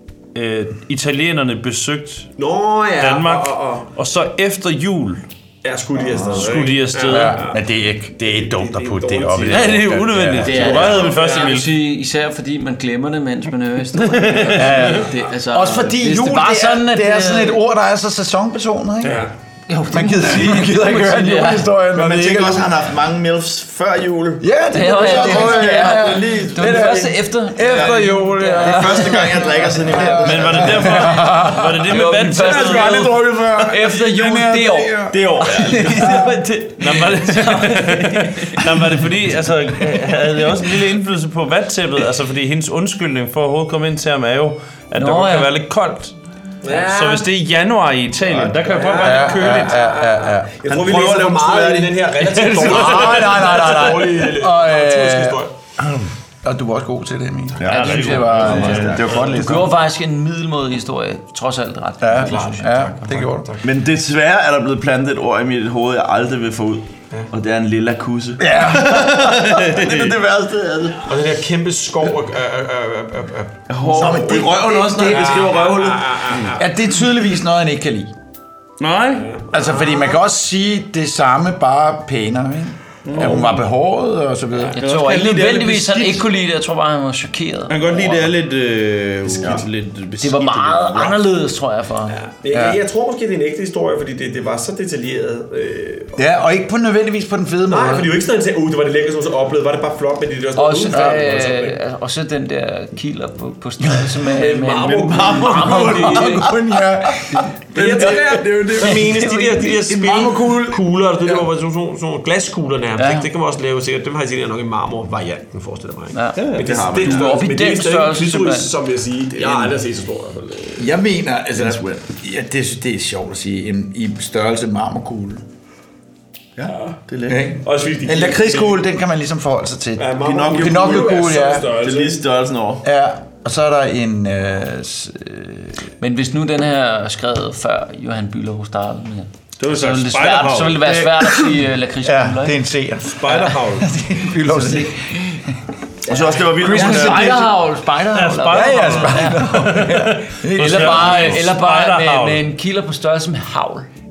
øh, italienerne besøgt Nå ja. Danmark, Og, og, og. og så efter jul Ja, skulle de afsted. Skulle de afsted. Ja, men det er ikke, det er ikke dumt at putte det op i det. Ja, det er unødvendigt. Det Det er er bare hedde min første mil. sige, især fordi man glemmer det, mens man hører historien. Ja. det, altså, Også fordi jul, det, var er, sådan, at, det er sådan et ord, der er så sæsonbetonet, ikke? Ja. Jo, Man gider, sige, man gider ikke høre en Ja. julehistorie, når Men man det tænker er også, at han har haft mange milfs før jul. Ja, det Ja, kan ja, du ja, så. det- ja, ja. Det er lige- Det var det første efter. Efter jul, ja. Det er første gang, jeg drikker siden i. Men var det derfor? Var det det med Det første Jeg har aldrig drukket før. Efter jul det år. Det år. Nå, var det, Nå, var det fordi, altså, havde det også en lille indflydelse på vandtæppet? Altså, fordi hendes undskyldning for at overhovedet komme ind til ham er jo, at Nå, der kan ja. være lidt koldt. Så hvis det er januar i Italien, der kan det godt være Ja, lidt køligt. ja, ja, ja. Jeg tror, vi prøver læser at lave for meget i den her relativt dårlige Nej, nej, nej, nej, Og, øh. Og du var også god til det, Emil. Ja, jeg synes, det var, det var godt Du læst. gjorde faktisk en middelmådig historie, trods alt ret. Ja, ja, det gjorde du. Men desværre er der blevet plantet et ord i mit hoved, jeg aldrig vil få ud. Og det er en lilla kusse. Ja. det er det værste af det. Og den her kæmpe skov af, af Hår. Det- I røven også, når jeg beskriver røvhullet. Ja, det er tydeligvis noget, han ikke kan lide. Nej. Altså, fordi man kan også sige det samme, bare pænere, ikke? At hun var behåret og så videre. Jeg tror ikke nødvendigvis, han ikke kunne lide det. Jeg tror bare, han var chokeret. Man kan godt lide, det er lidt... Øh, lidt Det var meget anderledes, tror jeg, for ham. Jeg, jeg, jeg tror måske, det er en ægte historie, fordi det, det var så detaljeret. Øh, Ja, og ikke på nødvendigvis på den fede måde. nej, fordi det er jo ikke sådan, at han sagde, uh, det var det lækkert, som så oplevede, var det bare flot, men det er også Også, øh, også den der kilder på, på størrelse med, med marmor- marmor. Kun, ja. Jeg det er jo det. så menes de der, de der marmorkugle. spilkugler, det der var sådan nogle, sådan nogle glaskugler nærmest, Ja. ja. det kan man også lave sikkert. Dem har jeg sikkert nok i marmor-varianten, forestiller jeg mig. Ikke? Ja. Men det, har man. det, det, Du er oppe i det er den størrelse, som jeg siger. Jeg har aldrig set så stor. Jeg mener, altså, ja, det, det er sjovt at sige, en, i størrelse marmorkugle. Ja, det er lækkert. Ikke? Også fordi de En lakridskugle, den kan man ligesom forholde sig til. Ja, Pinocchio- Pinocchio-kugle, ja. Det er lige størrelsen over. Ja, og så er der en... Øh, øh, Men hvis nu den her er skrevet før Johan Bülow startede med, Det var så ville det, svært, Spider-Havl. så ville det være svært at sige uh, ja, lakridskugler, det er en seer. Spiderhavl. Fylder det. Og så også, det var vildt. Christian hun- Spiderhavl, Spiderhavl. Ja, eller, eller bare, eller bare Spiderhavl. med, med en kilder på størrelse med havl.